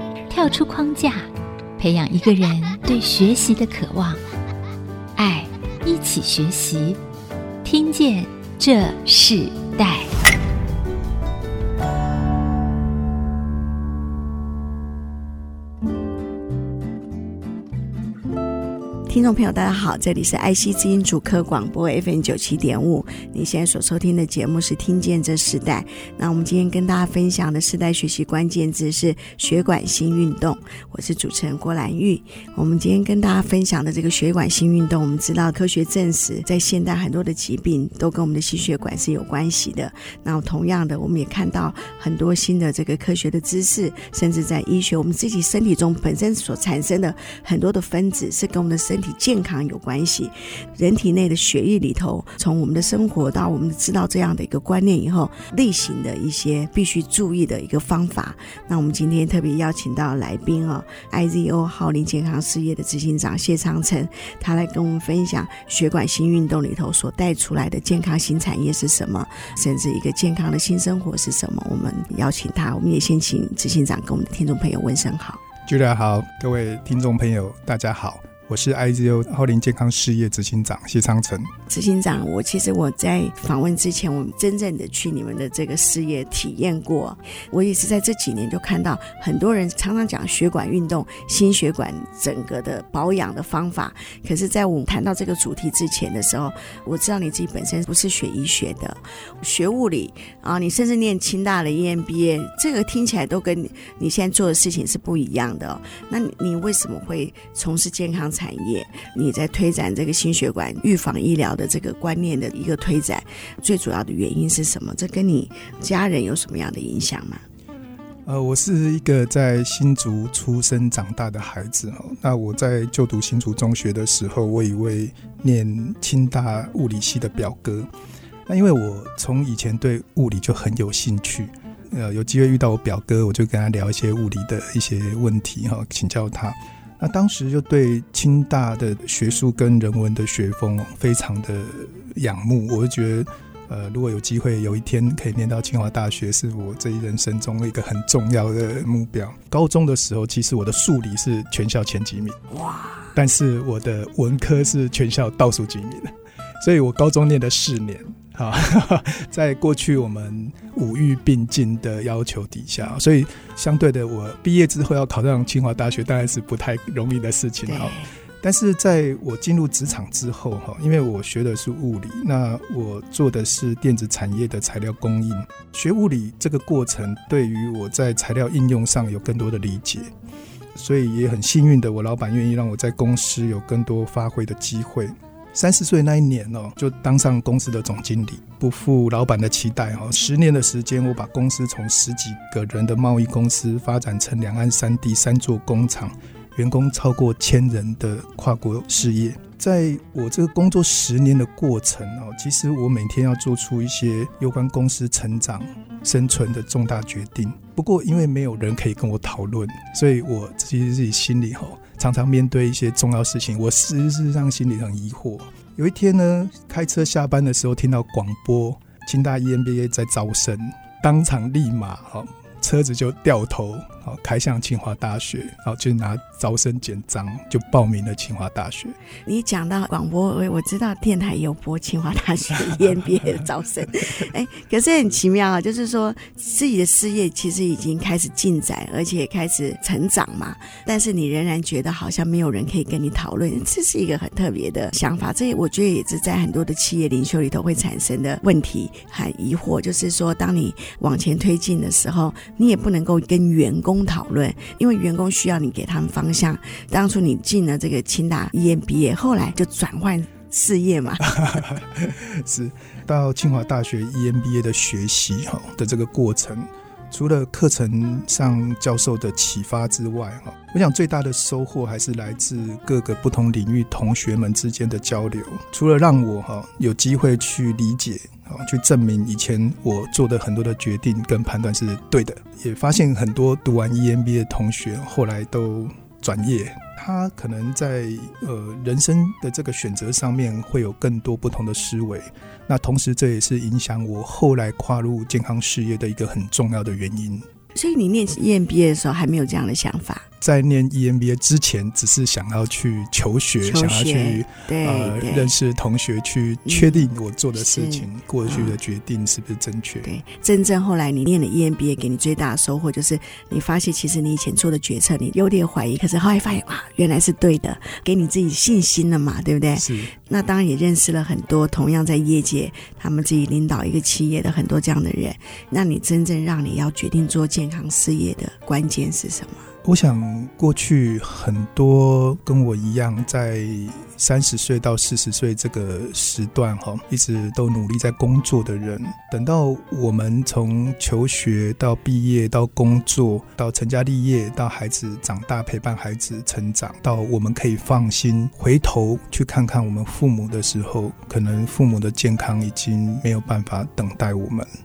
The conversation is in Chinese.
跳出框架，培养一个人对学习的渴望。爱，一起学习，听见这世代。听众朋友，大家好，这里是爱惜之音主客广播 FM 九七点五。你现在所收听的节目是《听见这时代》。那我们今天跟大家分享的世代学习关键字是血管性运动。我是主持人郭兰玉。我们今天跟大家分享的这个血管性运动，我们知道科学证实，在现代很多的疾病都跟我们的心血管是有关系的。那同样的，我们也看到很多新的这个科学的知识，甚至在医学，我们自己身体中本身所产生的很多的分子，是跟我们的身体健康有关系，人体内的血液里头，从我们的生活到我们知道这样的一个观念以后，例行的一些必须注意的一个方法。那我们今天特别邀请到来宾哦，IZO 浩林健康事业的执行长谢昌成，他来跟我们分享血管新运动里头所带出来的健康新产业是什么，甚至一个健康的新生活是什么。我们邀请他，我们也先请执行长跟我们的听众朋友问声好。Julia 好，各位听众朋友大家好。我是 IZO 浩林健康事业执行长谢昌成。执行长，我其实我在访问之前，我们真正的去你们的这个事业体验过。我也是在这几年就看到很多人常常讲血管运动、心血管整个的保养的方法。可是，在我们谈到这个主题之前的时候，我知道你自己本身不是学医学的，学物理啊，你甚至念清大的 EMBA，这个听起来都跟你现在做的事情是不一样的。那你为什么会从事健康产业？你在推展这个心血管预防医疗的这个观念的一个推展，最主要的原因是什么？这跟你家人有什么样的影响吗？呃，我是一个在新竹出生长大的孩子哈。那我在就读新竹中学的时候，我有一位念清大物理系的表哥。那因为我从以前对物理就很有兴趣，呃，有机会遇到我表哥，我就跟他聊一些物理的一些问题哈，请教他。那当时就对清大的学术跟人文的学风非常的仰慕，我就觉得，呃，如果有机会有一天可以念到清华大学，是我这一人生中一个很重要的目标。高中的时候，其实我的数理是全校前几名，哇！但是我的文科是全校倒数几名，所以我高中念了四年。啊，在过去我们五育并进的要求底下，所以相对的，我毕业之后要考上清华大学，当然是不太容易的事情哈。但是在我进入职场之后哈，因为我学的是物理，那我做的是电子产业的材料供应，学物理这个过程对于我在材料应用上有更多的理解，所以也很幸运的，我老板愿意让我在公司有更多发挥的机会。三十岁那一年哦，就当上公司的总经理，不负老板的期待哦。十年的时间，我把公司从十几个人的贸易公司发展成两岸三地三座工厂，员工超过千人的跨国事业。在我这个工作十年的过程哦，其实我每天要做出一些有关公司成长、生存的重大决定。不过，因为没有人可以跟我讨论，所以我其实自己心里吼。常常面对一些重要事情，我事实上心里很疑惑。有一天呢，开车下班的时候听到广播，清大 EMBA 在招生，当场立马哈。车子就掉头，好开向清华大学，然后就拿招生简章就报名了清华大学。你讲到广播，我我知道电台有播清华大学 EMBA 的招生，哎，可是很奇妙啊，就是说自己的事业其实已经开始进展，而且开始成长嘛，但是你仍然觉得好像没有人可以跟你讨论，这是一个很特别的想法。这我觉得也是在很多的企业领袖里头会产生的问题和疑惑，就是说当你往前推进的时候。你也不能够跟员工工讨论，因为员工需要你给他们方向。当初你进了这个清大 EMBA，后来就转换事业嘛。是到清华大学 EMBA 的学习哈的这个过程，除了课程上教授的启发之外哈，我想最大的收获还是来自各个不同领域同学们之间的交流。除了让我哈有机会去理解。去证明以前我做的很多的决定跟判断是对的，也发现很多读完 EMBA 的同学后来都转业，他可能在呃人生的这个选择上面会有更多不同的思维。那同时这也是影响我后来跨入健康事业的一个很重要的原因。所以你念 EMBA 的时候还没有这样的想法。在念 EMBA 之前，只是想要去求学，求学想要去对呃认识同学，去确定我做的事情、是过去的决定是不是正确。对，真正后来你念了 EMBA，给你最大的收获就是你发现，其实你以前做的决策你有点怀疑，可是后来发现哇，原来是对的，给你自己信心了嘛，对不对？是。那当然也认识了很多同样在业界，他们自己领导一个企业的很多这样的人。那你真正让你要决定做健康事业的关键是什么？我想，过去很多跟我一样，在三十岁到四十岁这个时段，哈，一直都努力在工作的人，等到我们从求学到毕业到工作，到成家立业，到孩子长大陪伴孩子成长，到我们可以放心回头去看看我们父母的时候，可能父母的健康已经没有办法等待我们。